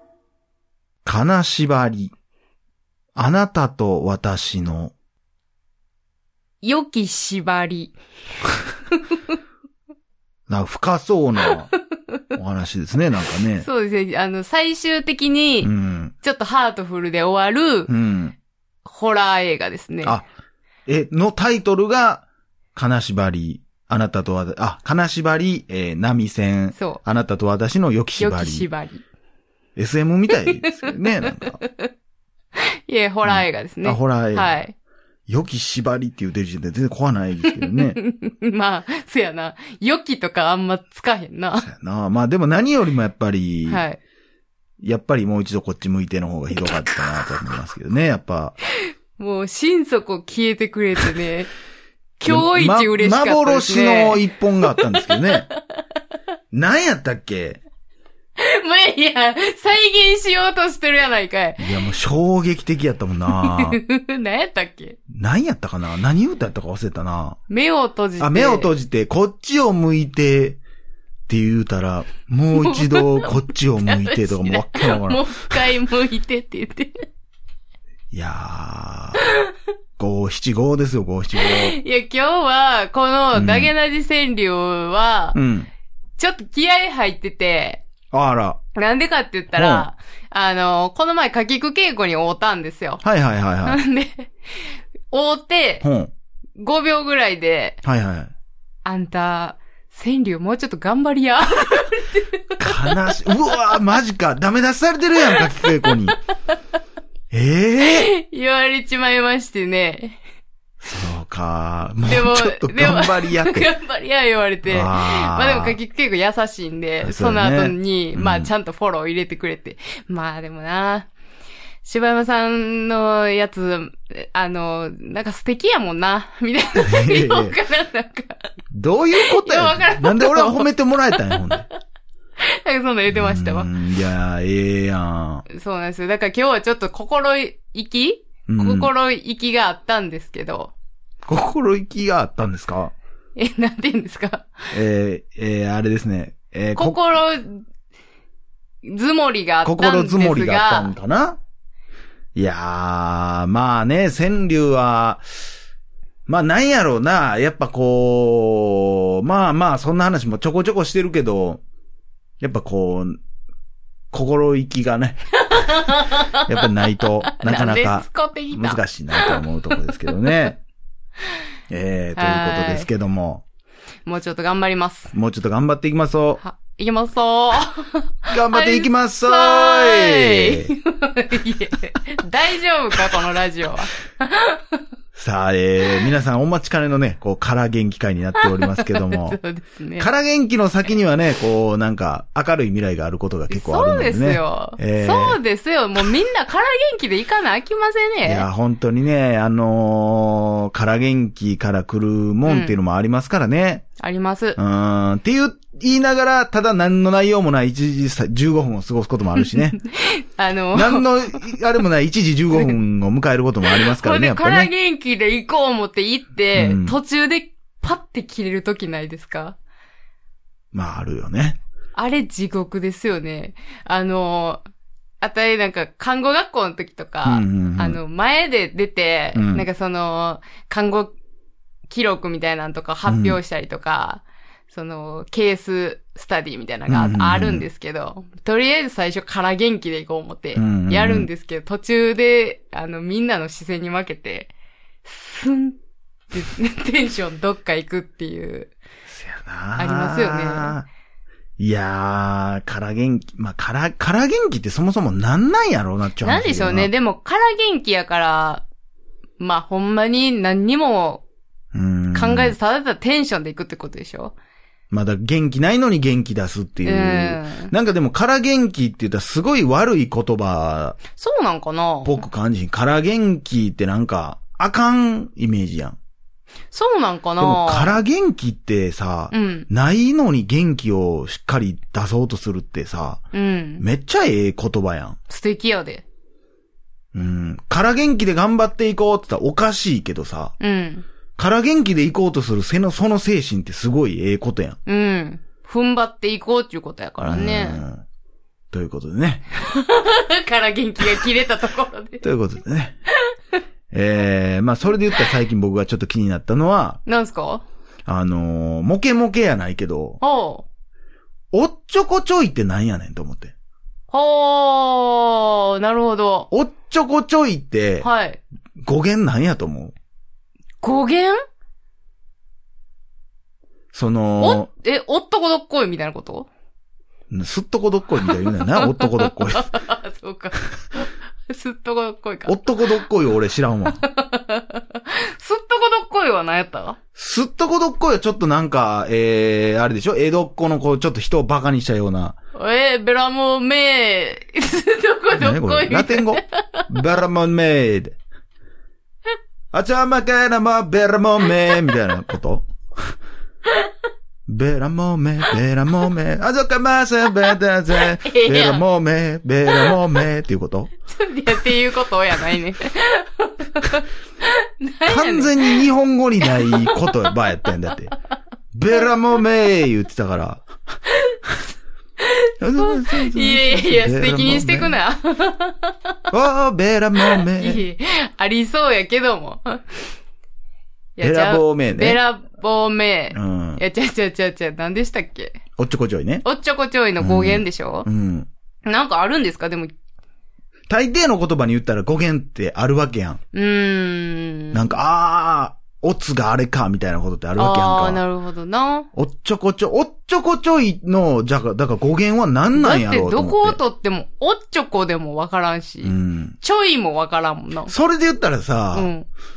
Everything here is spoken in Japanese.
金縛り。あなたと私の。良き縛り。なんか深そ うなお話ですね、なんかね。そうですね。あの、最終的にう、ん。ちょっとハートフルで終わるう、ん。ホラー映画ですね。あ、え、のタイトルが、金縛り。あなたと私、あ、金縛り、えー、波線。そあなたと私の良きう。良縛きり。縛り。 SM みたいですよね、な んか。いえ、ホラー映画ですね。あ、ホラー映画。はい。 良き縛りって言うてる時点で全然怖ないですけど ね。まあ、そやな。良きとかあんまつかへんな。そうやなまあでも何よりもやっぱり、はい。やっぱりもう一度こっち向いての方がひどかったなと思いますけどね、やっぱ。もう、心底消えてくれてね。 今日一嬉しかったですまね。幻の一本があったんですけ どね。何やったっけ もういや、再現しようとしてるやないかい。いやもう衝撃的やったもんな 何やったっけ何やったかな何歌やったか忘れたな目を閉じて。あ、目を閉じて、こっちを向いて、って言うたら、もう一度こっちを向いてとかもうわっけわからんもう一回向いてって言って。いやー、五七五ですよ、五七五。いや、今日は、こうの、んダゲナジ川柳は、うん。ちょっと気合入ってて、あら。なんでかって言ったら、あの、この前、かきく稽古に会うたんですよ。はいはいはい はない。んで、会うて、ほん。 5秒ぐらいで、はいはい。あんた、川柳もうちょっと頑張り や。悲しい。うわー、マジか。ダメ出しされてるやんか、きけいこに。ええ言われちまいましてね。そうか。もうでもちょっと頑張りやっ 頑て。張りや言われて。ままあでも、かき結構優しいんで、そそうだねの後に、うんまあちゃんとフォロー入れてくれて。まあでもな、柴山さんのやつ、あの、なんか素敵やもんな、 みたいな。いやいよやうわからん、なんか、どういうこといやわからやんなんで俺は褒めてもらえたんや、ほんで。なんかそんな言ってましたうわ。んいやー、ええやん。そうなんですよ。だから今日はちょっと心意気、うん心意気があったんですけど、心意気があったんですかえ、なんて言うんですかえー、えー、あれですね。えー、こ心、積もりがあったん心です積が、もりがあったんかないやー、まあね、川柳は、まあなんやろうな、やっぱこう、まあまあそんな話もちょこちょこしてるけど、やっぱこう、心意気がね、 やっぱないと、なかななんかで使ってきた難しいなと思うとこですけどね。えー、ということですけども、もうちょっと頑張ります。もうちょっと頑張っていきましょは、いきますぞー。う。頑張っていきましょうはい いえ、大丈夫かこのラジオは。さ あ、えー、皆さんお待ちかねのね、こう、空元気会になっておりますけど も そ、うですね。空元気の先にはね、こう、なんか、明るい未来があることが結構あるそうのででね。すよ、えーそうですよ。もうみんなから元気でいかなあきませんいや、ね。本当にね、あのー、空元気から来るもんっていうのもありますからね。ありますう。ん、んっていう、言いながら、ただ何の内容もない1時さ15分を過ごすこともある しね。あの、何の、あれもない1時15分を迎えることもありますか これらね、やでっぱりからね。元気で行こう思って行って、うん途中でパッて切れるときないですかまあ、あるよね。あれ地獄ですよね。あの、あたいなんか看護学校の時とか、うんうんうんあの、前で出て、うんなんかその、看護記録みたいなのとか発表したりとか、その、ケーススタディみたいなうんうんうのんがあるんですけど、とりあえず最初から元気でいこう思ってうんうんうん、やるんですけど、途中で、あの、みんなの視線に負けて、スンって、テンションどっか行くっていう。せやなありますよね。いやー、から元気、まあ、から、から元気ってそもそもなんなんやろうなっちゃうなんでしょうね。。でも、から元気やから、まあ、ほんまに何にもうん。考えず、ただただテンションでいくってことでしょまだ元気ないのに元気出すってういん。う。なんかでも、から元気って言ったらすごい悪い言葉っそうなんかなぽく感じひん。から元気ってなんか、あかんイメージやん。そうなんかでなも、から元気ってさ、うん。ないのに元気をしっかり出そうとするってさ、うん。めっちゃええ言葉やん。素敵やで。うん。から元気で頑張っていこうって言ったらおかしいけどさ、うん。から元気で行こうとするその、その精神ってすごいええことやん。うん。踏ん張っていこうっていうことやからうね。ん。ということでね。 から元気が切れたところ で。ということでね。えー、まあ、それで言ったら最近僕がちょっと気になったのは、なんすかあのーモケモケやないけど、おう。おっちょこちょいってなんやねんと思って。ほー、なるほど。おっちょこちょいって、はい。語源なんやと思う語源そおの、、え、おっとこどっこいみたいなこと すっとこどっこいみたいに言うねんな、おっとこど っこい。あそうか。すっとこどっこいかお。っとこどっこい俺知らんわ。すっとこどっこいは何やったすっとこどっこいはちょっとなんか、えー、あれでしょ江戸っ子のこう、ちょっと人をバカにしたような。えー、ベラモメー、 すっとこど何っここれいラテン語ベラモンメイド。あちゃまけなまベラモンメイみたいなことベラモメ、ベラモメ、あぞかませ、ベタゼ、ええやんベラモメ、ベラモメっていうこといや、っていうことやない ね。何やね完ん全に日本語にない言葉やったん だって。ベラモメー言ってたから。いやいやいや、素敵にしてくな。ああ、ベラモメいー。いありそうやけども。いやベラボーメーねベラボーメうー。んい。や、ちゃちゃちゃちゃ、何でしたっけおっちょこちょいね。おっちょこちょいの語源でしょう、ん。なんかあるんですかでも、う大抵の言葉に言ったら語源ってあるわけやん。ーん。なんか、ああ、オツがあれか、みたいなことってあるわけああー、やんなか。るほどな。おっちょこちょ、おっちょこちょいの、じゃが、だから語源は何なだんやってろうとど思って。こを取っても、おっちょこでもわからんし、うん。ちょいもわからんもんな。それで言ったらさ、うん。